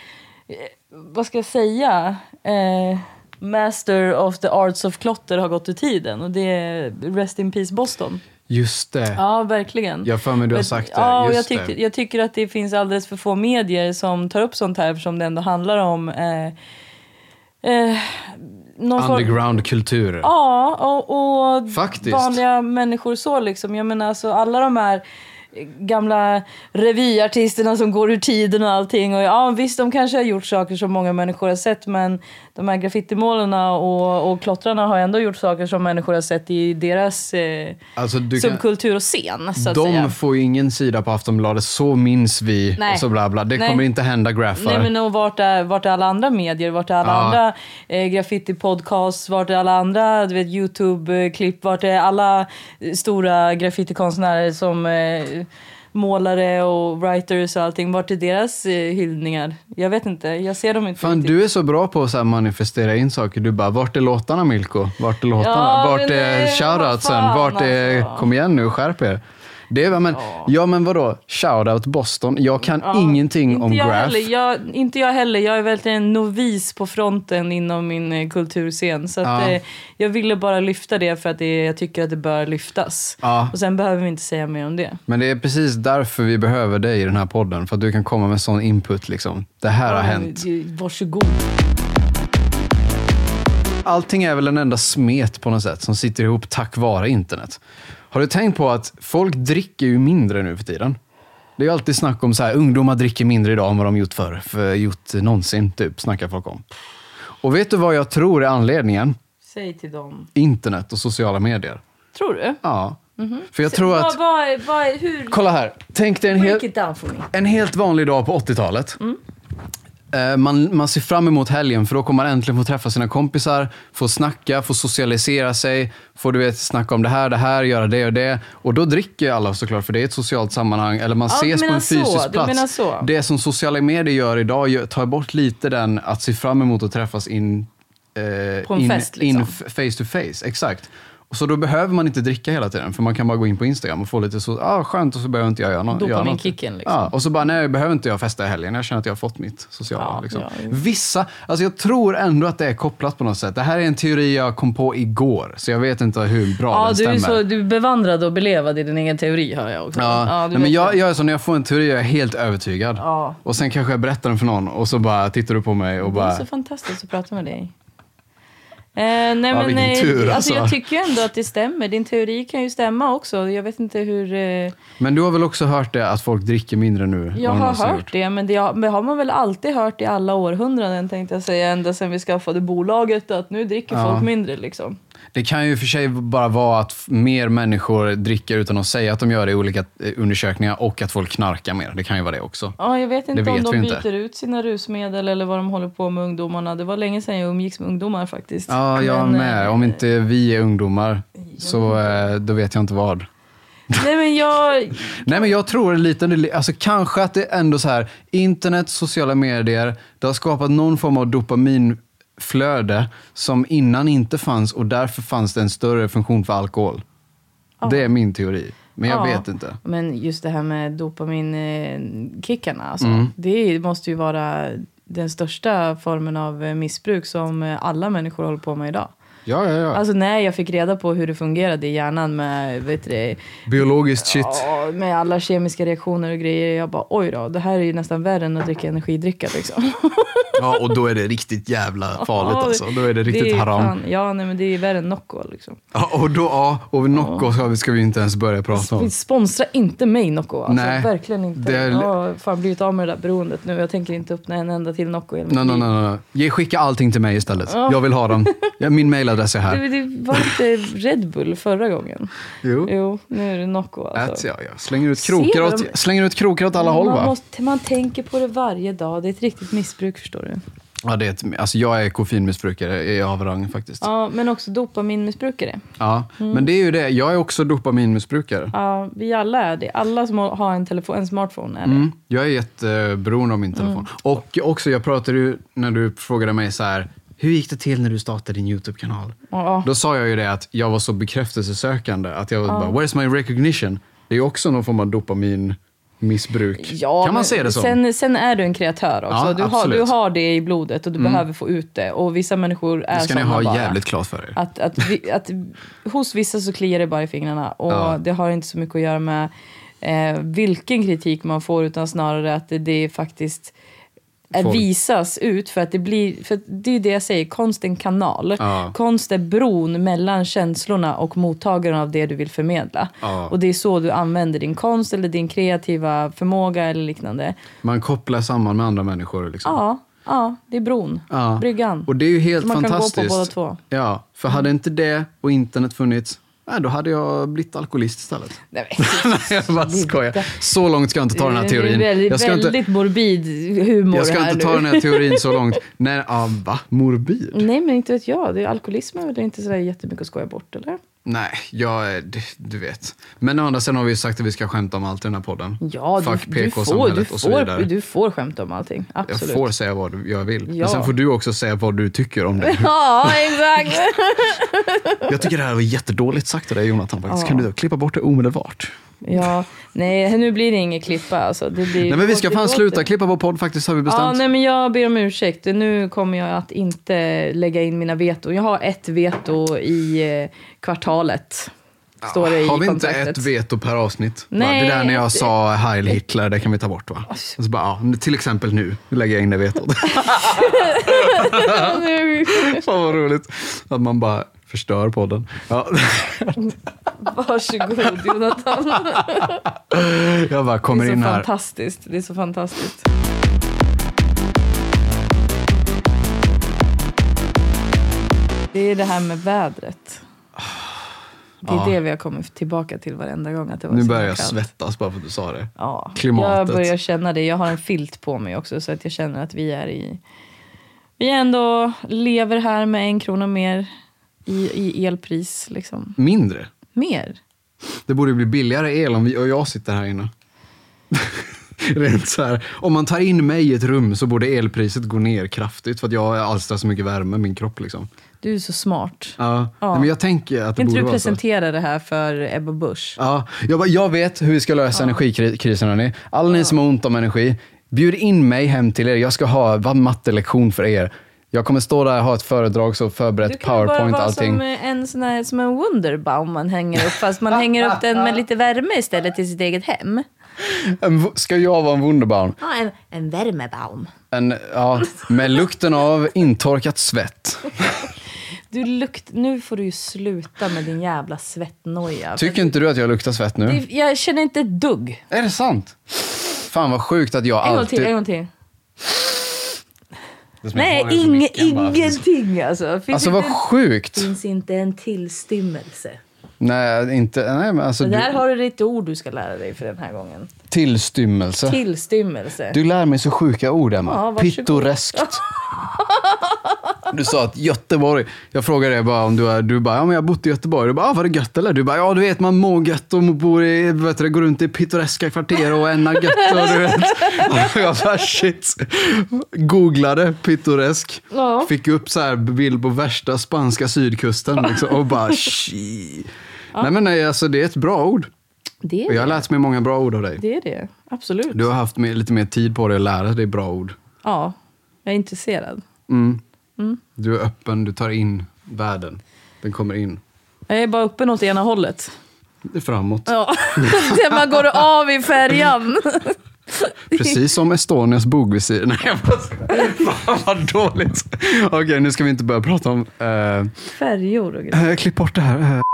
vad ska jag säga, eh, Master of the Arts of Klotter har gått ur tiden och det är Rest in Peace Boston. Just det. Ja, verkligen. Jag har för mig du har Men- sagt det. Ja, och jag, Just tycker, det. jag tycker att det finns alldeles för få medier som tar upp sånt här eftersom det ändå handlar om eh, eh, någon form- Underground-kultur. Ja, och, och Faktiskt. vanliga människor så liksom. Jag menar alltså alla de här gamla revyartisterna som går ur tiden och allting. Och ja, visst, de kanske har gjort saker som många människor har sett men de här graffitimålarna och, och klottrarna har ändå gjort saker som människor har sett i deras eh, Alltså, du kan, subkultur och scen, så att de säga. får ju ingen sida på Aftonbladet, så minns vi Nej. och så bla bla. Det Nej. kommer inte hända graffar. Nej men och vart är, vart är alla andra medier? Vart är alla Ja. andra eh, graffiti-podcasts? Vart är alla andra du vet, YouTube-klipp? Vart är alla eh, stora graffitikonstnärer som eh, målare och writers och allting? Vart är deras eh, hyllningar? Jag vet inte, jag ser dem inte Fan, riktigt. du är så bra på att så här manifestera in saker. Du bara, vart är låtarna Milko? Vart är låtarna? Ja, vart men är det- shoutoutsen? vad fan, Vart är, alltså. kom igen nu, skärp er. Det är, väl- men, Ja. ja men vadå, shoutout Boston. Jag kan Ja, ingenting om inte jag Graph. Heller. Jag, inte jag heller. Jag är verkligen en novis på fronten inom min eh, kulturscen. Så att, Ja. eh, jag ville bara lyfta det för att det, jag tycker att det bör lyftas. Ja. Och sen behöver vi inte säga mer om det. Men det är precis därför vi behöver dig i den här podden. För att du kan komma med sån input liksom. Det här har hänt. Varsågod. Allting är väl en enda smet på något sätt som sitter ihop tack vare internet. Har du tänkt på att folk dricker ju mindre nu för tiden? Det är ju alltid snack om så här, ungdomar dricker mindre idag än vad de gjort förr. För gjort någonsin, typ, snackar folk om. Och vet du vad jag tror är anledningen? Säg till dem. Internet och sociala medier. Tror du? Ja. För jag tror Vad, att... vad, är- vad, är- hur? Kolla här. Tänk dig en hel... Break it down for me. En helt vanlig dag på 80-talet. Mm. Eh, Man, man ser fram emot helgen för då kommer man äntligen få träffa sina kompisar, få snacka, få socialisera sig, få du vet, snacka om det här, det här, göra det och det. Och då dricker alla såklart för det är ett socialt sammanhang. Eller man Ja, du ses på menar en fysisk så, du plats. menar så. Det som sociala medier gör idag gör- tar bort lite den att se fram emot att träffas in, eh, På en in, fest, liksom. in f- face to face. Exakt. Och Så då behöver man inte dricka hela tiden för man kan bara gå in på Instagram och få lite så, ah, skönt och så behöver inte jag göra något. göra något. Dopaminkicken, liksom. Ja, och så bara, nej, jag behöver inte jag festa i helgen. Jag känner att jag har fått mitt sociala. Ja, liksom. ja. Vissa, alltså jag tror ändå att det är kopplat på något sätt. Det här är en teori jag kom på igår, så jag vet inte hur bra Ja, den du, stämmer. är så, du är bevandrad och belevad i din egen teori, hör jag också. Ja, du nej, men vet jag, det. jag är så, när jag får en teori jag är helt övertygad. Ja. Och sen kanske jag berättar den för någon och så bara tittar du på mig och Det är bara... så fantastiskt att prata med dig. Eh, nej, men, vilken eh, tur, alltså. Jag alltså. tycker ju ändå att det stämmer. Din teori kan ju stämma också. Jag vet inte hur... Eh, Men du har väl också hört det att folk dricker mindre nu? än jag vad de har någonsin hört gjort? det, men det har, men har man väl alltid hört i alla århundraden tänkte jag säga. Ända sedan vi skaffade bolaget att nu dricker Ja. folk mindre liksom. Det kan ju för sig bara vara att f- mer människor dricker utan att säga att de gör det i olika eh, undersökningar och att folk knarkar mer. Det kan ju vara det också. Ja, jag vet inte Det om vet de vi byter inte. ut sina rusmedel eller vad de håller på med ungdomarna. Det var länge sedan jag umgicks med ungdomar faktiskt. Ja, jag Men, eh, med. Om inte vi är ungdomar så eh, då vet jag inte vad. Nej, men jag... Nej, men jag tror en liten del- alltså kanske att det är ändå så här, internet, sociala medier, det har skapat någon form av dopaminflöde som innan inte fanns och därför fanns det en större funktion för alkohol. Det är min teori, men jag Ja. vet inte. Men just det här med dopaminkickarna, alltså, Mm. det måste ju vara den största formen av eh, missbruk som eh, alla människor håller på med idag. Ja, ja, ja. Alltså när jag fick reda på hur det fungerade i hjärnan med, vet du, det, Biologiskt shit. ja, med alla kemiska reaktioner och grejer. Jag bara oj då, det här är ju nästan värre än att dricka energidricka liksom. Ja, och då är det riktigt jävla farligt alltså. Då är det riktigt ju haram. fan- ja, nej, men det är värre än Nocco liksom. Ja, och då, ja, och Nocco ska vi- ska vi inte ens börja prata om. Sponsra Alltså, inte mig Nocco, alltså, Nej, verkligen inte. det är- Jag har fan blivit av med det där beroendet nu. Jag tänker inte öppna en enda till Nocco i hela mitt Nej, nej, liv. nej. nej. Ge- Skicka allting till mig istället. Jag vill ha dem. Ja, Min mailadress är här. Du, du var inte Red Bull förra gången. Jo. Jo, nu är det Nocco Ät, alltså. ja, ja. Slänger, ut Ser krokar de- åt, slänger ut krokar åt alla håll man, va? måste, man tänker på det varje dag. Det är ett riktigt missbruk förstår du. Ja, det är ett, alltså, jag är koffeinmissbrukare i av rang faktiskt. Ja. Ja, men också dopaminmissbrukare. Men det är ju det, jag är också dopaminmissbrukare. Ja, vi alla är det. Alla som har en, telefon, en smartphone är det. Mm. Jag är jätteberoende av Mm. min telefon. Och också, jag pratade ju när du frågade mig så här, hur gick det till när du startade din YouTube-kanal? Ja. Då sa jag ju det att jag var så bekräftelsesökande. Att jag bara, where's my recognition? Det är ju också någon form av dopaminmissbruk. Ja, kan man men se det som? Sen, sen är du en kreatör också. Ja, du, har, du absolut. Mm. har det i blodet och du behöver få ut det. Och vissa människor är det ska ni såna ha bara. jävligt klart för er. Att, att, vi, att hos vissa så kliar det bara i fingrarna och Ja. det har inte så mycket att göra med eh, vilken kritik man får utan snarare att det, det faktiskt eh, Folk. visas ut för att det blir, för att det är det jag säger, konst är en kanal. Ja. Konst är bron mellan känslorna och mottagaren av det du vill förmedla. Ja. Och det är så du använder din konst eller din kreativa förmåga eller liknande. Man kopplar samman med andra människor. Liksom. Ja, ja det är bron, Ja. bryggan. Och det är ju helt Man kan gå på fantastiskt. båda två. Ja, för hade inte det och internet funnits, nej, då hade jag blivit alkoholist istället. Nej, men- nej, jag bara skojar. Så långt ska jag inte ta den här teorin. Det är väldigt, jag ska inte, väldigt morbid humor jag ska här inte ta nu. den här teorin så långt. Nej, ah, va? Morbid? Nej, men inte vet jag. Det är alkoholism är väl inte sådär jättemycket att skoja bort, eller? Nej, jag, är- det- du vet. Men å andra sidan har vi ju sagt att vi ska skämta om allt i den här podden. Ja, Fuck du, du, får, du, PK-samhället och så får, vidare. du får skämta om allting. jag Absolut. får säga vad jag vill. Ja. Men sen får du också säga vad du tycker om det. Ja, exakt! Jag tycker det här var jättedåligt sagt av dig Jonathan. Faktiskt. Ja. Kan du klippa bort det omedelbart? Ja, nej, nu blir det ingen klippa alltså. Det blir Nej men vi ska fan låter- sluta klippa vår podd faktiskt har vi Ja, bestämt. nej, men jag ber om ursäkt. Nu kommer jag att inte lägga in mina veton. Jag har ett veto i eh, kvartalet. Står det i Ah, har vi inte kontraktet. ett veto per avsnitt? Va? Nej, Alltså. det där när jag ett- sa Heil Hitler, det kan vi ta bort va? Och så bara, ja, till exempel nu, nu lägger jag in det vetot. Nu- Fan vad roligt att man bara förstör podden. Ja, Varsågod Jonathan. jag bara Det kommer är så in här. fantastiskt. Det är så fantastiskt. Det är det här med vädret. Det är Ja. det vi har kommit tillbaka till varenda gång. Att det var Nu så börjar jag kallt. svettas bara för att du sa det. Ja, Klimatet. jag börjar känna det. Jag har en filt på mig också så att jag känner att vi är i... Vi ändå lever här med en krona mer i, i elpris. Liksom. Mindre. Mer? Det borde bli billigare el om vi och jag sitter här inne. Rent så här. Om man tar in mig i ett rum så borde elpriset gå ner kraftigt för att jag alstrar så mycket värme i min kropp. Liksom. Du är så smart. Ja. Ja. Nej, men jag tänker att Kan det inte borde du vara så. presentera det här för Ebba Busch? Ja, jag, bara, jag vet hur vi ska lösa energikrisen hörni. Alla ni som har ont om energi, bjud in mig hem till er. Jag ska ha vad, mattelektion för er. Jag kommer stå där och ha ett föredrag, så Du förberett kan ju bara powerpoint vara allting. som en, sån här, som en wonderbaum man hänger upp, fast man hänger upp den med lite värme istället till sitt eget hem. En v- Ska jag vara en Wunderbaum? Ja, en, en värmebaum. En, ja, med lukten av intorkat svett. Du lukt, nu får du ju sluta med din jävla svettnoja. Tycker inte du att jag luktar svett nu? Det- Jag känner inte ett dugg. Är det sant? Fan vad sjukt att jag En gång alltid... till, en gång till. Det är som Nej, jag har i inge, micken bara. ingenting alltså. Finns, Alltså inte, vad sjukt. finns inte en tillstymmelse. Nej, inte... Nej, men alltså... Det där Du, har du ditt ord du ska lära dig för den här gången. tillstymmelse. Tillstymmelse. Du lär mig så sjuka ord, Emma. Ja, varsågod. Pittoreskt. Du sa att Göteborg. Jag frågade dig bara om du är... Du bara, ja men jag har bott i Göteborg. Du bara, ah, var det gött eller? Du bara, ja du vet man mår gött och bor i, vet du, går runt i pittoreska kvarter och änar gött och du vet. Och jag bara, shit. Googlade pittoresk. Ja. Fick upp så här bild på värsta spanska sydkusten liksom, och bara, shi. Nej men nej, alltså det är ett bra ord. Det Och jag har är det. lärt mig många bra ord av dig. Det är det. Absolut. Du har haft mer, lite mer tid på dig att lära dig bra ord. Ja, jag är intresserad. Mm. Du är öppen, du tar in världen. Den kommer in. Jag är bara uppe åt ena hållet. Det är framåt. Ja. Där man går av i färjan. Precis som Estonias bogvisir. Nej, jag bara skojar. Fan vad dåligt. Okej, nu ska vi inte börja prata om... eh, Färjor och grejer. eh, klipp bort det här. eh.